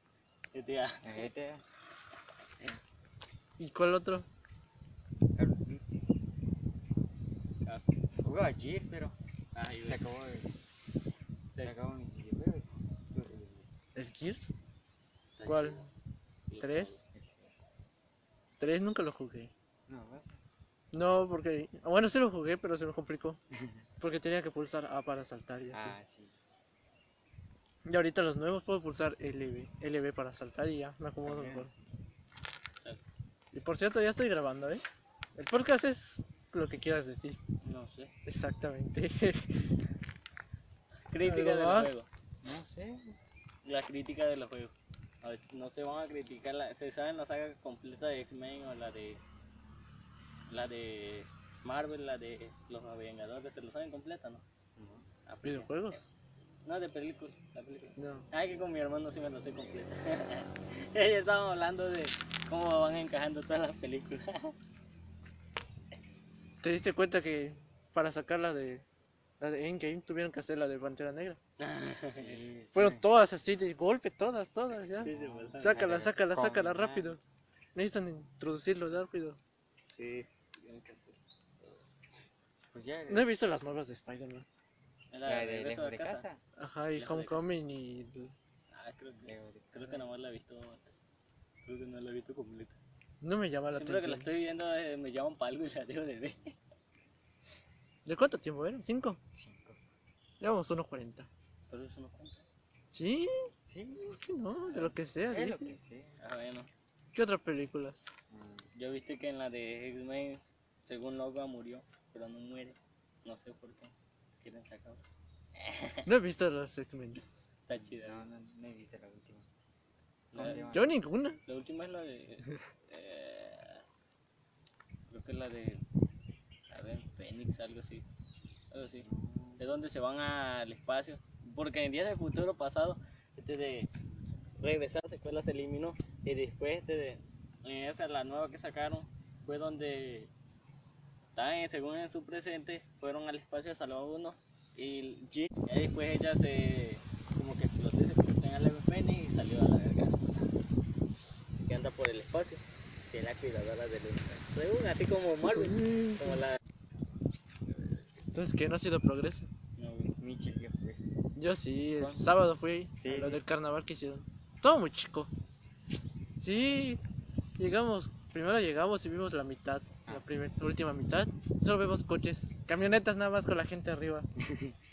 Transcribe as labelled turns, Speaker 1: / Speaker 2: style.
Speaker 1: GTA.
Speaker 2: GTA.
Speaker 3: ¿Y cuál otro?
Speaker 2: Call of Duty. Jugaba ayer, pero
Speaker 1: Ay,
Speaker 2: se
Speaker 1: güey.
Speaker 2: acabó. el- Se acabó mi videojuego.
Speaker 3: ¿El Gears? ¿Cuál?
Speaker 1: Y
Speaker 3: ¿Tres? Tres nunca lo jugué.
Speaker 2: No, vas.
Speaker 3: No, porque. Bueno, se lo jugué, pero se lo complicó. Porque tenía que pulsar A para saltar y así.
Speaker 2: Ah, sí.
Speaker 3: Y ahorita los nuevos puedo pulsar LB. LB para saltar y ya, me acomodo
Speaker 2: También.
Speaker 3: mejor.
Speaker 1: Exacto.
Speaker 3: Y por cierto, ya estoy grabando, ¿eh? El podcast es lo que quieras decir.
Speaker 1: No sé.
Speaker 3: Exactamente.
Speaker 1: Crítica del
Speaker 3: ¿Algo más?
Speaker 1: juego.
Speaker 2: No sé.
Speaker 1: La crítica de los juegos. A ver, no se van a criticar. La, ¿Se saben la saga completa de X-Men o la de. La de Marvel, la de los Vengadores? ¿Se lo saben completa, no?
Speaker 2: No.
Speaker 1: Ah, pues ya.
Speaker 3: ¿Videojuegos?
Speaker 1: No, de película. La película.
Speaker 3: No.
Speaker 1: Ay, que con mi hermano sí me lo sé completa. Ella estaba hablando de cómo van encajando todas las películas.
Speaker 3: Ah. ¿Te diste cuenta que para sacar la de, la de Endgame tuvieron que hacer la de Pantera Negra?
Speaker 2: Sí, sí.
Speaker 3: Fueron todas así de golpe, todas, todas, ya.
Speaker 1: Sí, se pasaron.
Speaker 3: Sácala,
Speaker 2: Madre,
Speaker 3: sácala,
Speaker 2: con
Speaker 3: sácala
Speaker 2: madre.
Speaker 3: rápido. Necesitan introducirlo rápido.
Speaker 1: Sí, tienen que hacer.
Speaker 2: Pues ya.
Speaker 3: No he visto las nuevas de Spider-Man.
Speaker 1: Era
Speaker 2: La de
Speaker 1: regreso
Speaker 2: lejos
Speaker 1: a
Speaker 2: de
Speaker 1: casa.
Speaker 2: casa.
Speaker 3: Ajá, y
Speaker 1: Lejos de
Speaker 3: Homecoming y...
Speaker 1: Ah, creo que,
Speaker 2: Lejos de
Speaker 1: creo que
Speaker 2: casa.
Speaker 1: nomás la he visto. Creo que no la he visto completa.
Speaker 3: No me llama la
Speaker 1: Siempre que la
Speaker 3: atención.
Speaker 1: estoy viendo eh, me llaman para algo y la dejo de ver.
Speaker 3: ¿De cuánto tiempo era? ¿Cinco?
Speaker 2: Cinco.
Speaker 3: Llevamos 1.40.
Speaker 1: Pero eso no cuenta.
Speaker 3: ¿Sí?
Speaker 2: Sí.
Speaker 3: ¿Por qué no? De lo que sea,
Speaker 2: Es
Speaker 3: ¿sí?
Speaker 2: lo que sea.
Speaker 1: Ah, bueno.
Speaker 3: ¿Qué otras películas?
Speaker 2: Mm.
Speaker 1: Yo viste que en la de X-Men, según Logan murió, pero no muere. No sé por qué. Quieren sacarlo.
Speaker 3: No he visto las X-Men.
Speaker 1: Está chida.
Speaker 2: No, no, no he visto la última.
Speaker 1: La-
Speaker 2: ¿Cómo se llama?
Speaker 3: Yo ninguna.
Speaker 1: La última es la de. eh, creo que es la de. A ver, Fénix, algo así. Algo así. De donde se van al espacio. Porque en días del futuro pasado, este de regresar a la escuela se eliminó. Y después, este de. En esa, la nueva que sacaron, fue donde. Estaban en- según en su presente, fueron al espacio a salvar a uno. Y Jean, y después ella se. Como que explotó y se convirtió en el Fénix y salió a la verga que anda por el espacio, que es la cuidadora del universo. Según así como Marvel, como la.
Speaker 3: Entonces, que no ha sido progreso.
Speaker 1: No, güey.
Speaker 2: Mitchell que fue.
Speaker 3: Yo sí, el
Speaker 1: ¿Cuándo?
Speaker 3: sábado fui
Speaker 2: Sí,
Speaker 3: a lo
Speaker 2: sí.
Speaker 3: del carnaval que hicieron. Todo muy chico. Sí, llegamos, primero llegamos y vimos la mitad, la,
Speaker 2: Ah.
Speaker 3: primer- la última mitad. Solo vemos coches, camionetas nada más con la gente arriba.